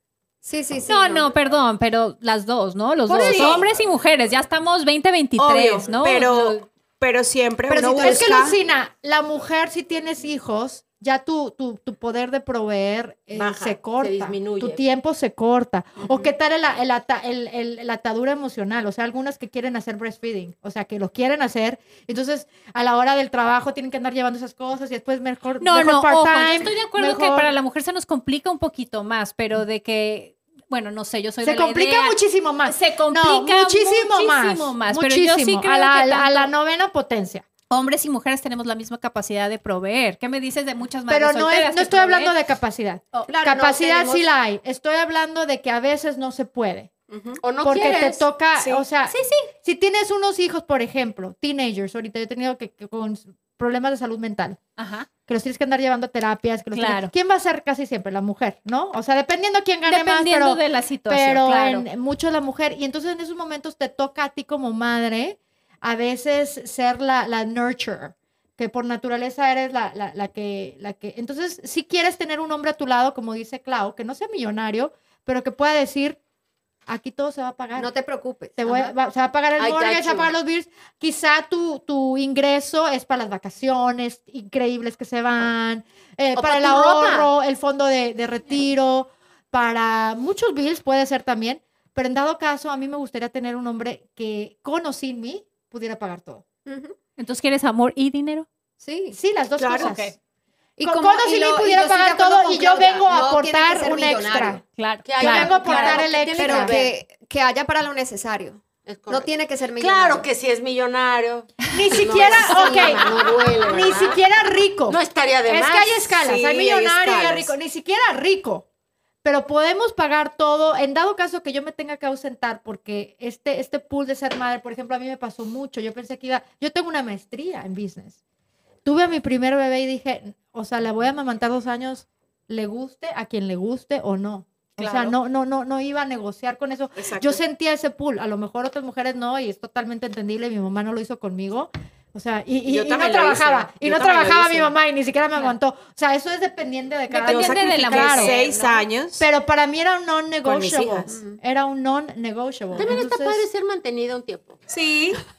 Sí, sí, sí. No, no, perdón, pero las dos, ¿no? Los Por dos, eso. hombres y mujeres, ya estamos 2023, Obvio, ¿no? pero, pero siempre Pero uno si tú- busca... Es que, Lucina, la mujer, si tienes hijos, ya tu, tu, tu poder de proveer eh, Baja, se se corta. disminuye. Tu tiempo se corta. O qué tal el- el ata- el- el- la atadura emocional. O sea, algunas que quieren hacer breastfeeding. O sea, que lo quieren hacer. Entonces, a la hora del trabajo tienen que andar llevando esas cosas y después mejor, No, mejor no, ojo, yo part-time, estoy de acuerdo que mejor- para la mujer se nos complica un poquito más, pero de que Bueno, no sé, yo soy Se de la complica idea- muchísimo más. Se complica No, muchísimo, muchísimo más. más, pero yo Muchísimo. sí creo a, la, que a la tanto- novena potencia. Hombres y mujeres tenemos la misma capacidad de proveer. ¿Qué me dices de muchas madres Pero no, es- solteras no que estoy proveen? hablando de capacidad. Oh, Claro, no capacidad sí tenemos- la hay. Estoy hablando de que a veces no se puede. Ujú. O no porque quieres. te toca, Sí. o sea, Sí, sí. si tienes unos hijos, por ejemplo, teenagers, ahorita yo he tenido que, que con problemas de salud mental, Ajá. que los tienes que andar llevando a terapias, que los tienes- Claro. ¿Quién va a ser casi siempre? La mujer, ¿no? O sea, dependiendo quién gane más, Dependiendo pero, de la situación, pero claro. en- mucho la mujer. Y entonces en esos momentos te toca a ti como madre a veces ser la, la nurturer, que por naturaleza eres la, la, la que, la que... Entonces, si quieres tener un hombre a tu lado, como dice Clau, que no sea millonario, pero que pueda decir, aquí todo se va a pagar. No te preocupes. Te voy- Ajá. va- se va a pagar el I got mortgage, se va a you. pagar los bills. Quizá tu, tu ingreso es para las vacaciones increíbles que se van, eh, O para para el tu ropa. ahorro, el fondo de, de retiro, para muchos bills puede ser también. Pero en dado caso, a mí me gustaría tener un hombre que con o sin mí pudiera pagar todo. Ujú. Entonces, ¿quieres amor y dinero? Sí. Sí, las dos Claro. cosas. Ok. Y con, como- con o y sin lo- mí y pudiera yo estoy de pagar acuerdo todo con y yo Claudia, vengo a no tiene que aportar ser un extra. millonario. Claro. Que haya- Yo claro, vengo a aportar claro. el Tiene que extra. haber. Que, que haya para lo necesario. Es No correcto. tiene que ser millonario. Claro que si es millonario. Ni No, siquiera, sí, ok, no duele, ni ¿verdad? siquiera rico. No estaría de Oh. Es más. que hay escalas, sí, hay millonario, hay hay, escalas. rico, ni siquiera rico. Pero podemos pagar todo, en dado caso que yo me tenga que ausentar, porque este, este pool de ser madre, por ejemplo, a mí me pasó mucho. Yo pensé que iba, yo tengo una maestría en business. Tuve a mi primer bebé y dije, o sea, la voy a amamantar dos años, le guste a quien le guste o no. O sea, Claro. no, no, no, no iba a negociar con eso. Exacto. Yo sentía ese pool, a lo mejor otras mujeres no, y es totalmente entendible, mi mamá no lo hizo conmigo, o sea, y, y- y Yo no también lo trabajaba, hice, y yo no también lo trabajaba mi hice. mamá y ni siquiera me aguantó, o sea, eso es dependiente de cada Yo uno. Dependiente de la sacrifiqué mujer, seis ¿no? años. Pero para mí era un Con mis non-negotiable, hijas. Ujú. era un non-negotiable. También está padre Entonces, ser mantenida un tiempo. sí.